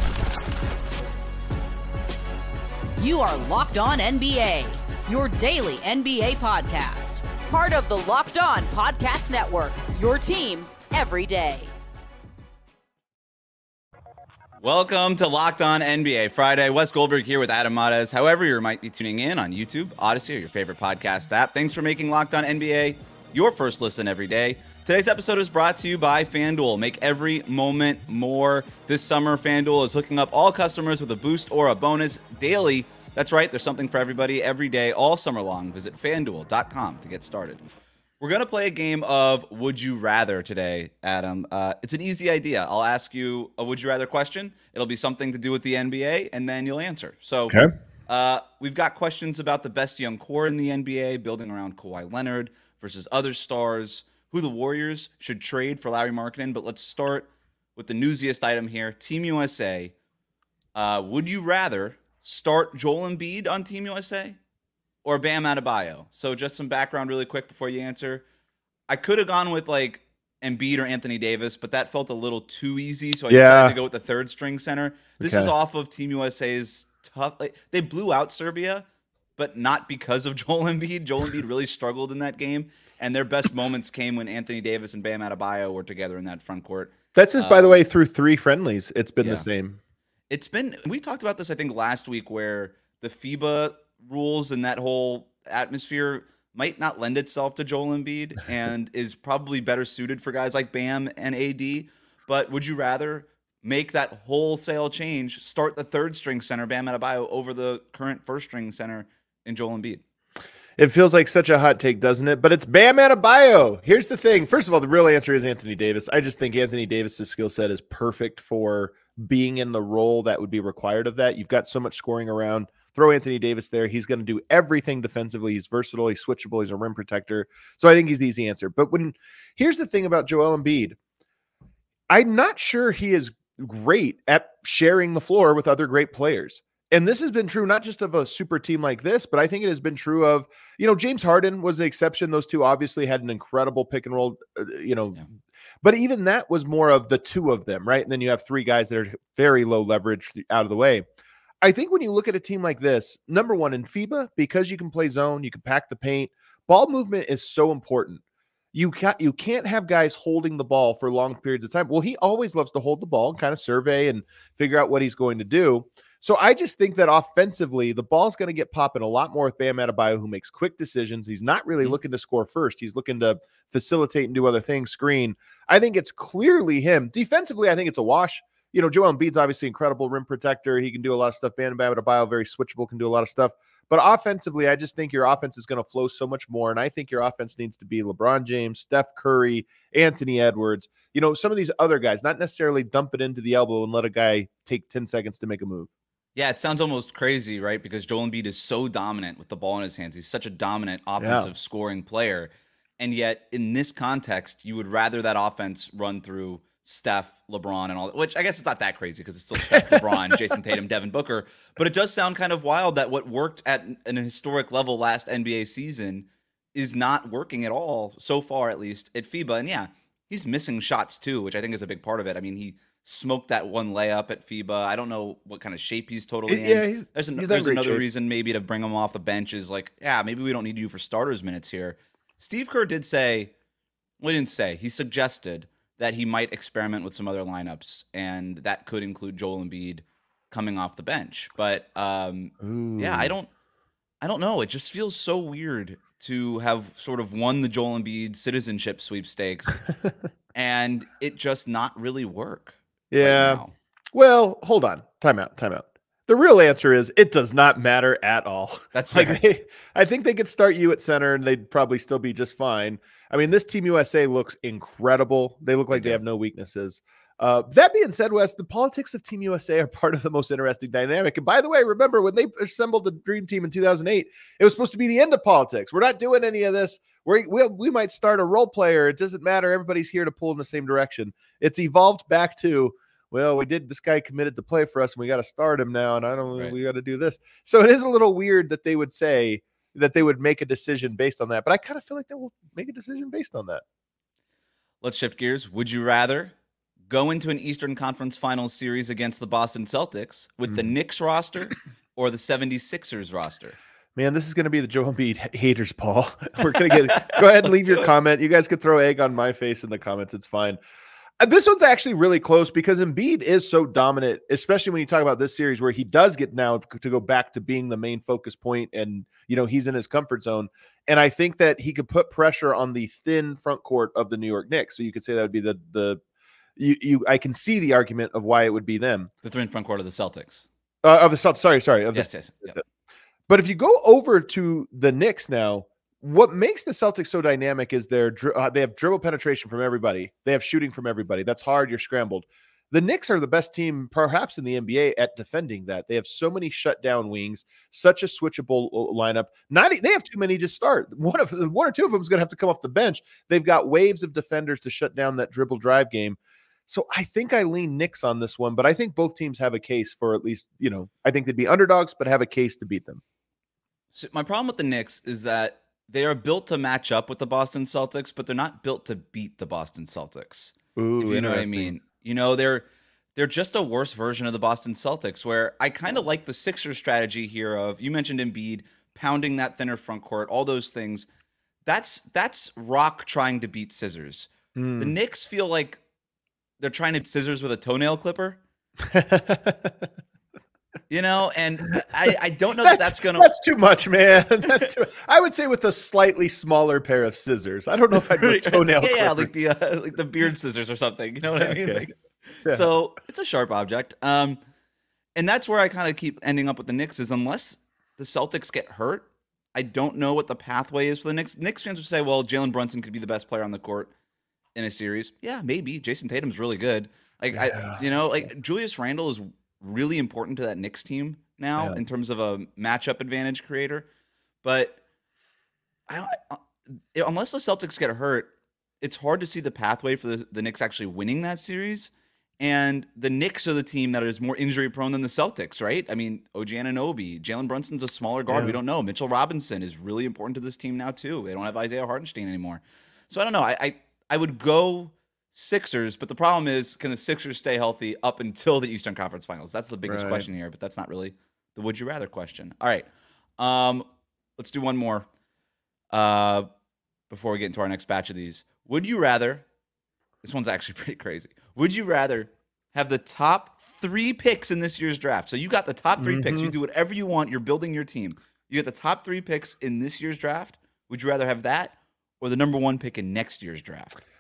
You are Locked On NBA, your daily NBA podcast. Part of the Locked On Podcast Network, your team every day. Welcome to Locked On NBA Friday. Wes Goldberg here with Adam Mares. However, you might be tuning in on YouTube, Odysee, or your favorite podcast app. Thanks for making Locked On NBA your first listen every day. Today's episode is brought to you by FanDuel. Make every moment more. This summer, FanDuel is hooking up all customers with a boost or a bonus daily. That's right, there's something for everybody every day, all summer long. Visit fanduel.com to get started. We're going to play a game of Would You Rather today, Adam. Uh, it's an easy idea. I'll ask you a Would You Rather question. It'll be something to do with the NBA, and then you'll answer. So, okay. uh, we've got questions about the best young core in the NBA, building around Kawhi Leonard versus other stars, who the Warriors should trade for Larry Markkanen. But let's start with the newsiest item here Team USA. Uh, would you rather start Joel Embiid on Team USA or Bam Adebayo. So just some background really quick before you answer. I could have gone with like Embiid or Anthony Davis, but that felt a little too easy, so I yeah. decided to go with the third string center. This okay. is off of Team USA's tough. Like, they blew out Serbia, but not because of Joel Embiid. Joel Embiid really struggled in that game, and their best moments came when Anthony Davis and Bam Adebayo were together in that front court. That's just, um, by the um, way, through three friendlies. It's been yeah. the same. It's been. We talked about this, I think, last week, where the FIBA rules and that whole atmosphere might not lend itself to Joel Embiid and is probably better suited for guys like Bam and AD. But would you rather make that wholesale change, start the third string center, Bam Adebayo, over the current first string center in Joel Embiid? It feels like such a hot take, doesn't it? But it's Bam Adebayo. Here's the thing. First of all, the real answer is Anthony Davis. I just think Anthony Davis's skill set is perfect for being in the role that would be required of that. You've got so much scoring around. Throw Anthony Davis there. He's going to do everything defensively. He's versatile. He's switchable. He's a rim protector. So I think he's the easy answer. But when here's the thing about Joel Embiid, I'm not sure he is great at sharing the floor with other great players. And this has been true not just of a super team like this, but I think it has been true of, you know, James Harden was the exception. Those two obviously had an incredible pick and roll, uh, you know, yeah. but even that was more of the two of them, right? And then you have three guys that are very low leverage out of the way. I think when you look at a team like this, number one in FIBA, because you can play zone, you can pack the paint, ball movement is so important. You can't you can't have guys holding the ball for long periods of time. Well, he always loves to hold the ball and kind of survey and figure out what he's going to do. So I just think that offensively, the ball's going to get popping a lot more with Bam Adebayo, who makes quick decisions. He's not really mm-hmm. looking to score first. He's looking to facilitate and do other things, screen. I think it's clearly him. Defensively, I think it's a wash you know, Joel Embiid's obviously incredible rim protector. He can do a lot of stuff. Bam Bam Adebayo, very switchable, can do a lot of stuff. But offensively, I just think your offense is going to flow so much more. And I think your offense needs to be LeBron James, Steph Curry, Anthony Edwards, you know, some of these other guys, not necessarily dump it into the elbow and let a guy take 10 seconds to make a move. Yeah, it sounds almost crazy, right? Because Joel Embiid is so dominant with the ball in his hands. He's such a dominant offensive yeah. scoring player. And yet, in this context, you would rather that offense run through Steph, LeBron, and all that, which I guess it's not that crazy because it's still Steph, LeBron, Jayson Tatum, Devin Booker. But it does sound kind of wild that what worked at an historic level last NBA season is not working at all so far, at least at FIBA. And yeah, he's missing shots too, which I think is a big part of it. I mean, he smoked that one layup at FIBA. I don't know what kind of shape he's totally in. Yeah, he's, there's, an, he's there's another shape. reason maybe to bring him off the bench is like, yeah, maybe we don't need you for starters minutes here. Steve Kerr did say, well, he didn't say, he suggested that he might experiment with some other lineups, and that could include Joel Embiid coming off the bench. But um, yeah, I don't, I don't know. It just feels so weird to have sort of won the Joel Embiid citizenship sweepstakes, and it just not really work. Yeah. Right well, hold on. Time out. Time out. The real answer is it does not matter at all. That's like they, I think they could start you at center and they'd probably still be just fine. I mean, this Team USA looks incredible. They look like they have no weaknesses. Uh, that being said, Wes, the politics of Team USA are part of the most interesting dynamic. And by the way, remember when they assembled the Dream Team in 2008, it was supposed to be the end of politics. We're not doing any of this. We're, we we might start a role player. It doesn't matter. Everybody's here to pull in the same direction. It's evolved back to well, we did this guy committed to play for us and we got to start him now. And I don't, Right. we got to do this. So it is a little weird that they would say that they would make a decision based on that. But I kind of feel like they will make a decision based on that. Let's shift gears. Would you rather go into an Eastern Conference Finals series against the Boston Celtics with the Mhm. Knicks roster or the 76ers roster? Man, this is going to be the Joe Embiid haters, Paul. We're going to get. go ahead and leave your comment. You guys could throw egg on my face in the comments. It's fine. Uh, This one's actually really close because Embiid is so dominant, especially when you talk about this series where he does get now to go back to being the main focus point, and you know he's in his comfort zone. And I think that he could put pressure on the thin front court of the New York Knicks. So you could say that would be the the you, you I can see the argument of why it would be them The thin front court of the Celtics. uh, of the Celtics. Sorry, sorry, of the Yes, yes. yep. but if you go over to the Knicks now, what makes the Celtics so dynamic is their uh, they have dribble penetration from everybody. They have shooting from everybody. That's hard. You're scrambled. The Knicks are the best team, perhaps in the NBA, at defending that. They have so many shutdown wings, such a switchable lineup. Not they have too many to start. One of one or two of them is going to have to come off the bench. They've got waves of defenders to shut down that dribble drive game. So I think I lean Knicks on this one, but I think both teams have a case for at least you know I think they'd be underdogs, but have a case to beat them. So my problem with the Knicks is that they are built to match up with the Boston Celtics, but they're not built to beat the Boston Celtics. Ooh, if you know what I mean. You know, they're they're just a worse version of the Boston Celtics where I kind of like the Sixers strategy here of you mentioned Embiid pounding that thinner front court, all those things. That's that's rock trying to beat scissors. The Mm. Knicks feel like they're trying to scissors with a toenail clipper, you know, and I, I don't know that that's gonna that's too much, man. That's too. I would say with a slightly smaller pair of scissors. I don't know if I'd go toenail. yeah, yeah, like the uh, like the beard scissors or something. You know what I mean? Okay. Like, Yeah. So it's a sharp object. Um, and that's where I kind of keep ending up with the Knicks is unless the Celtics get hurt, I don't know what the pathway is for the Knicks. Knicks fans would say, well, Jalen Brunson could be the best player on the court in a series. Yeah, maybe. Jayson Tatum's really good. Like Yeah, I, you know, that's like Julius Randle is really important to that Knicks team now Yeah. in terms of a matchup advantage creator. But I don't uh, unless the Celtics get hurt, it's hard to see the pathway for the, the Knicks actually winning that series. And the Knicks are the team that is more injury prone than the Celtics, right? I mean, OG Anunoby, Jalen Brunson's a smaller guard. We don't know. Mitchell Robinson is really important to this team now too. They don't have Isaiah Hartenstein anymore, so I don't know. I I, I would go Sixers, but the problem is, can the Sixers stay healthy up until the Eastern Conference Finals? That's the biggest Right. question here, but that's not really the would you rather question. All right, um, let's do one more uh, before we get into our next batch of these. Would you rather? This one's actually pretty crazy. Would you rather have the top three picks in this year's draft? So you got the top 3 picks. You Mhm. do whatever you want. You're building your team. You get the top three picks in this year's draft. Would you rather have that or the number one pick in next year's draft?